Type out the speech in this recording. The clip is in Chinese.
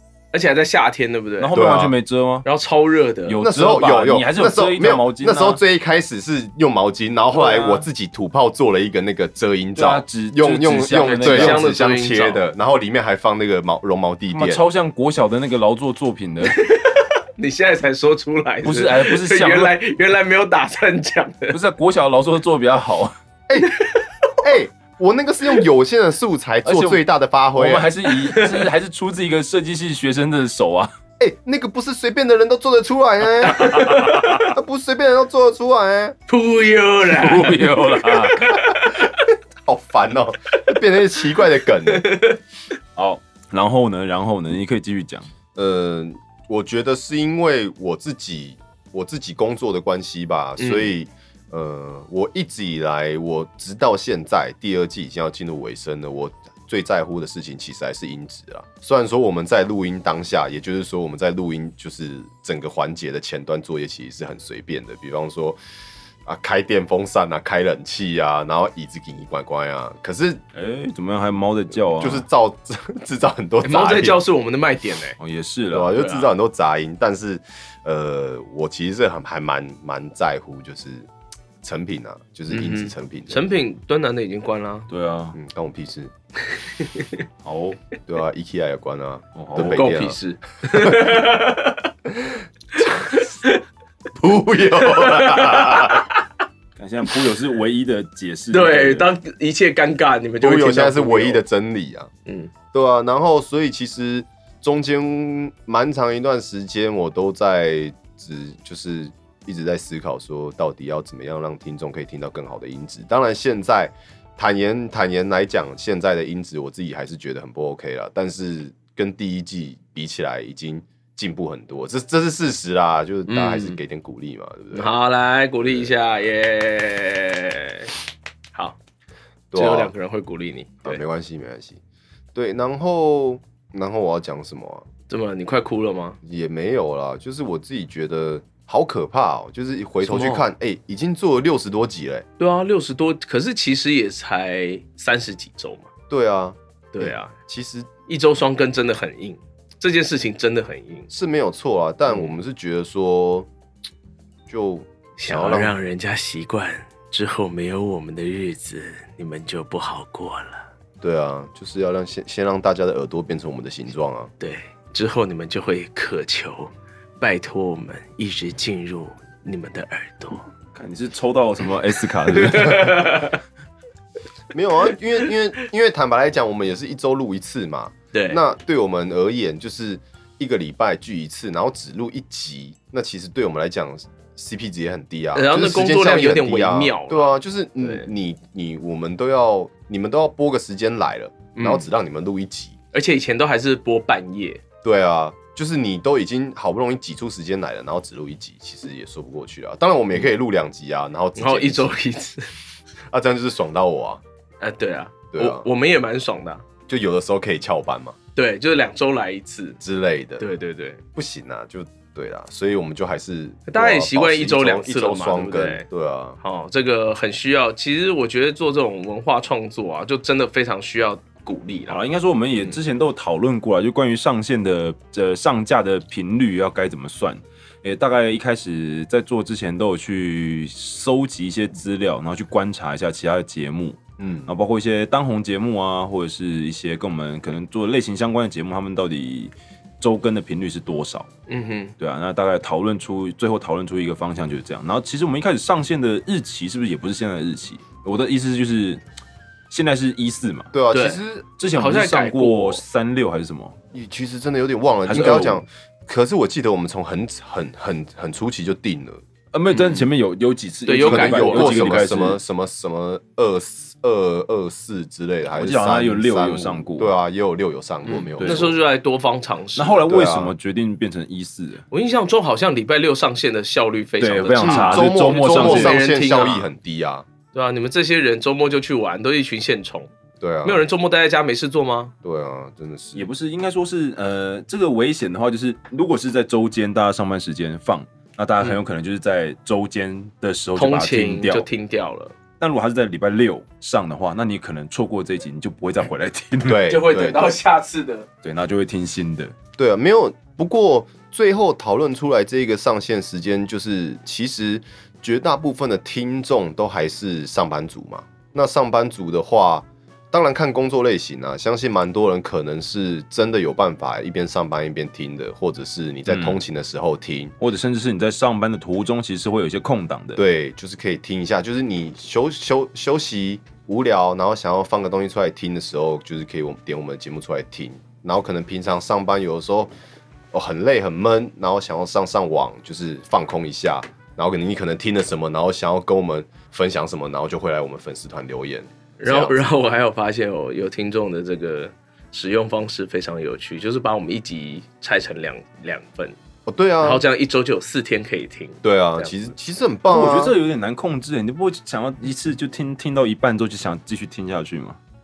而且还在夏天，对不对？然后后面对啊完全没遮吗？然后超热的，有那时候哦遮吧有有，你还是那有时候遮一没条有毛巾啊，那时候最一开始是用毛巾，然后后来对啊我自己土炮做了一个那个遮阴对啊罩纸，用就用是纸箱的用那个对用纸箱的遮箱阴切的，然后里面还放那个毛绒毛地他妈垫。超像国小的那个劳作作品的，你现在才说出来，不是不哎 不是像原来原来没有打算讲的。不是啊国小的劳作做得比较 好， 哎，我那个是用有限的素材而且我做们最大的发我挥们啊。还是以就是还是出自一个设计系学生的手啊，哎、那个不是随便的人都做得出来哎、 那不是随便的人都做得出来哎、忽悠啦，不有啦。好烦哦、变成一个奇怪的梗了。好，然后呢，然后呢，你可以继续讲。呃，我觉得是因为我自己我自己工作的关系吧，嗯所以呃，我一直以来，我直到现在第二季已经要进入尾声了，我。最在乎的事情其实还是音质啊。虽然说我们在录音当下，也就是说我们在录音就是整个环节的前端作业其实是很随便的，比方说啊开电风扇啊、开冷气啊，然后椅子给你乖乖啊。可是哎、怎么样？还有猫在叫啊？就是造 制造很多哎杂音。啊猫在叫是我们的卖点哎、哦，也是对吧、啊了，就制造很多杂音。但是，呃，我其实是很还蛮蛮在乎，就是成品啊，就是音嗯质哼成品的。成品端南的已经关啦、对啊，嗯，关我屁事。好哦，对 啊，IKEA 有关啊，哦好跟哦北够电屁啊， 事。不有啦，看现在铺友是唯一的解释。对，当一切尴尬，你们就不会 有听现到在是忽悠唯一的。真理啊。嗯，对啊，然后所以其实中间蛮长一段时间，我都在只就是一直在思考说，到底要怎么样让听众可以听到更好的音质。当然，现在坦言坦言来讲，现在的音质我自己还是觉得很不 OK 啦，但是跟第一季比起来，已经进步很多，这这是事实啦， 就是啊大家还是给点鼓励嘛，对不对？好，来鼓励一下，耶、好，对只啊有两个人会鼓励你，啊，对没，关系，没关系。对，然后然后我要讲什么啊、怎么了？你快哭了吗？也没有啦，就是我自己觉得好可怕哦、就是回头去什么看，哎、已经做了欸六十多集嘞、对啊，六十多，可是其实也才三十几周嘛。对啊，对啊，其实一周双更真的很硬，这件事情真的很硬，是没有错啊，嗯但我们是觉得说，就想要让人家习惯之后没有我们的日子，你们就不好过了。对啊，就是要让先先让大家的耳朵变成我们的形状啊。对，之后你们就会渴求，拜托我们一直进入你们的耳朵。看你是抽到什么 S 卡对不对？没有啊，因为因为因为坦白来讲，我们也是一周录一次嘛。对，那对我们而言，就是一个礼拜聚一次，然后只录一集，那其实对我们来讲，CP 值也很低啊。然后那就是时工间作量效率很低啊有点微妙啦对啊，就是你对你你，我们都要你们都要播个时间来了，然嗯后只让你们录一集。而且以前都还是播半夜，对啊，就是你都已经好不容易挤出时间来了，然后只录一集，其实也说不过去啊。当然，我们也可以录两集啊，然后只然后剪一周集一次。 啊，这样就是爽到我啊。啊，对啊，对啊我我们也蛮爽的啊、就有的时候可以翘班嘛对，就是两周来一次。之类的。对对对，不行啊，就对啦，所以我们就还是大家也对啊习惯保持一一周两次一周了嘛对双不更，对啊，好、这个很需要。其实我觉得做这种文化创作啊，就真的非常需要鼓励好啦。了，应该说我们也之前都有讨论过啊，就关于上线的呃上架的频率要该怎么算。也大概一开始在做之前都有去收集一些资料，然后去观察一下其他的节目，嗯然，后包括一些当红节目啊，或者是一些跟我们可能做类型相关的节目，他们到底周更的频率是多少？嗯哼，对啊，那大概讨论出最后讨论出一个方向就是这样。然后其实我们一开始上线的日期是不是也不是现在的日期？我的意思就是现在是一四嘛，对啊，对其实之前我们好是像改上过过三六还是什么？你其实真的有点忘了，还是应该要25讲。可是我记得我们从很很很很初期就定了，呃，没有，但前面有有几次对有可几个能礼拜有过几个什礼拜么是什么什么什么二四二二四之类的，还我是记得好像三有六三有五上过对啊，也有六有上过，嗯没有错？对那时候就在多方尝试。那后来为什对啊么决定变成一四？我印象中好像礼拜六上线的效率非常对的非常差，差嗯周就周末末周上末线上没人线听效益啊很低啊，对啊，你们这些人周末就去玩，都一群现虫，对啊，没有人周末待在家没事做吗？对啊，真的是也不是，应该说是呃，这个危险的话，就是如果是在周间大家上班时间放，那大家很有可能就是在周间的时候就通把它勤停掉就。听掉了，但如果它是在礼拜六上的话，那你可能错过这一集，你就不会再回来听了。对，对对下次的。对，那就会听新的。对啊，没有。不过最后讨论出来这个上线时间，就是其实绝大部分的听众都还是上班族嘛。那上班族的话，当然看工作类型啊，相信蛮多人可能是真的有办法一边上班一边听的，或者是你在嗯通勤的时候听。或者甚至是你在上班的途中，其实是会有一些空档的。，对，就是可以听一下，就是你休休休息无聊，然后想要放个东西出来听的时候，就是可以我们点我们的节目出来听。然后可能平常上班有的时候哦很累很闷，然后想要上上网就是放空一下，然后可能你可能听了什么，然后想要跟我们分享什么，然后就会来我们粉丝团留言。然后， 这样子然后我还有发现哦，有听众的这个使用方式非常有趣，就是把我们一集拆成两两份，哦对然啊后，这样一周就有四天可以听。对这啊，样其实子其实很棒我啊。觉得这有点难控制，欸你不会想要一次就听听到一半之后就想继续听下去吗？